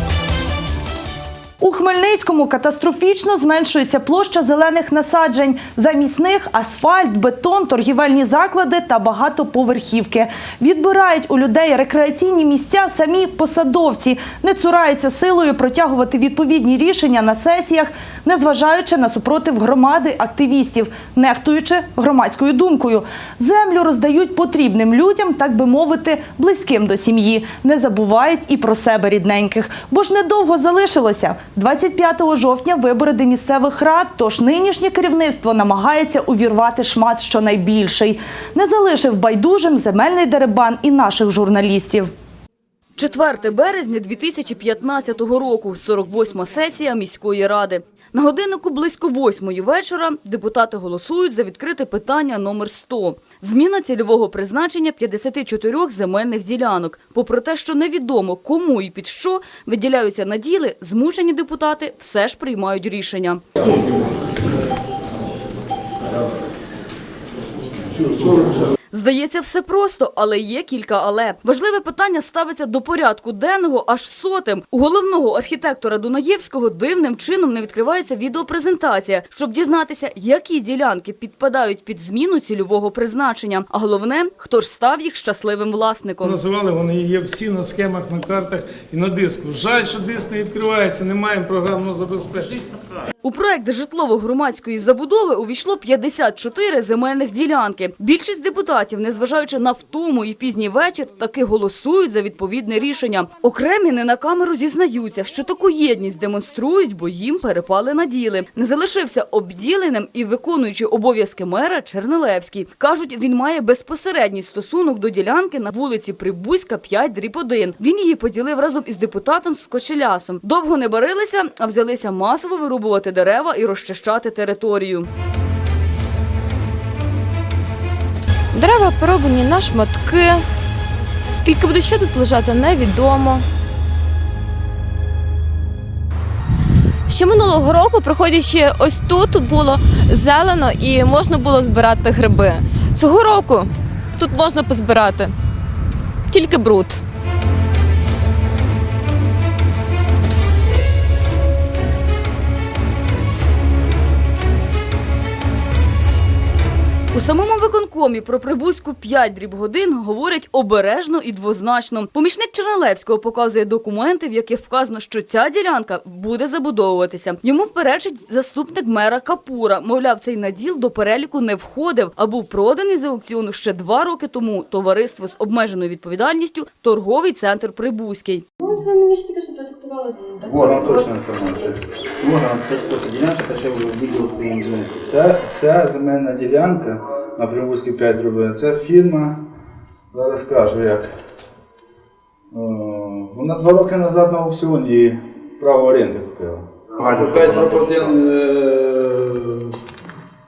У Хмельницькому катастрофічно зменшується площа зелених насаджень. Замість них асфальт, бетон, торгівельні заклади та багатоповерхівки. Відбирають у людей рекреаційні місця самі посадовці, не цураються силою протягувати відповідні рішення на сесіях, незважаючи на супротив громади активістів, нехтуючи громадською думкою. Землю роздають потрібним людям, так би мовити, близьким до сім'ї. Не забувають і про себе рідненьких, бо ж недовго залишилося. 25 жовтня вибори до місцевих рад, тож нинішнє керівництво намагається увірвати шмат щонайбільший. Не залишив байдужим земельний деребан і наших журналістів. 4 березня 2015 року, 48-ма сесія міської ради. На годиннику близько 8 вечора депутати голосують за відкрите питання номер 100. Зміна цільового призначення 54 земельних ділянок. Попри те, що невідомо кому і під що виділяються наділи, змушені депутати все ж приймають рішення. Здається, все просто, але є кілька але. Важливе питання ставиться до порядку денного аж сотим. У головного архітектора Дунаєвського дивним чином не відкривається відеопрезентація, щоб дізнатися, які ділянки підпадають під зміну цільового призначення. А головне, хто ж став їх щасливим власником. Називали вони є всі на схемах, на картах і на диску. Жаль, що диск не відкривається, не маємо програмного забезпечення. У проект житлово-громадської забудови увійшло 54 земельних ділянки. Більшість депутатів, незважаючи на втому і пізній вечір, таки голосують за відповідне рішення. Окремі не на камеру зізнаються, що таку єдність демонструють, бо їм перепали наділи. Не залишився обділеним і виконуючи обов'язки мера Чернелевський. Кажуть, він має безпосередній стосунок до ділянки на вулиці Прибузька 5 дріб 1. Він її поділив разом із депутатом Скочелясом. Довго не барилися, а взялися масово вирубувати дерева і розчищати територію. Дерева пороблені на шматки. Скільки буде ще тут лежати, невідомо. Ще минулого року, проходячи ось тут, було зелено і можна було збирати гриби. Цього року тут можна позбирати тільки бруд. У самому виконкомі про прибузьку 5 дріб годин говорять обережно і двозначно. Помічник Чернелевського показує документи, в яких вказано, що ця ділянка буде забудовуватися. Йому перечить заступник мера Капура. Мовляв, цей наділ до переліку не входив, а був проданий з аукціону ще два роки тому. Товариство з обмеженою відповідальністю торговий центр Прибузький. Ну, ви мені ж тільки що продиктували. Вот вам точна інформація. Вот вам 500 ділянка, та ще в відділу. Ця, ця земельна ділянка на Приморській 5 дробин, це фірма, зараз скажу як. О, Вона два роки назад на аукціоні її право оренди купила. Багато що 5 вона дроб 1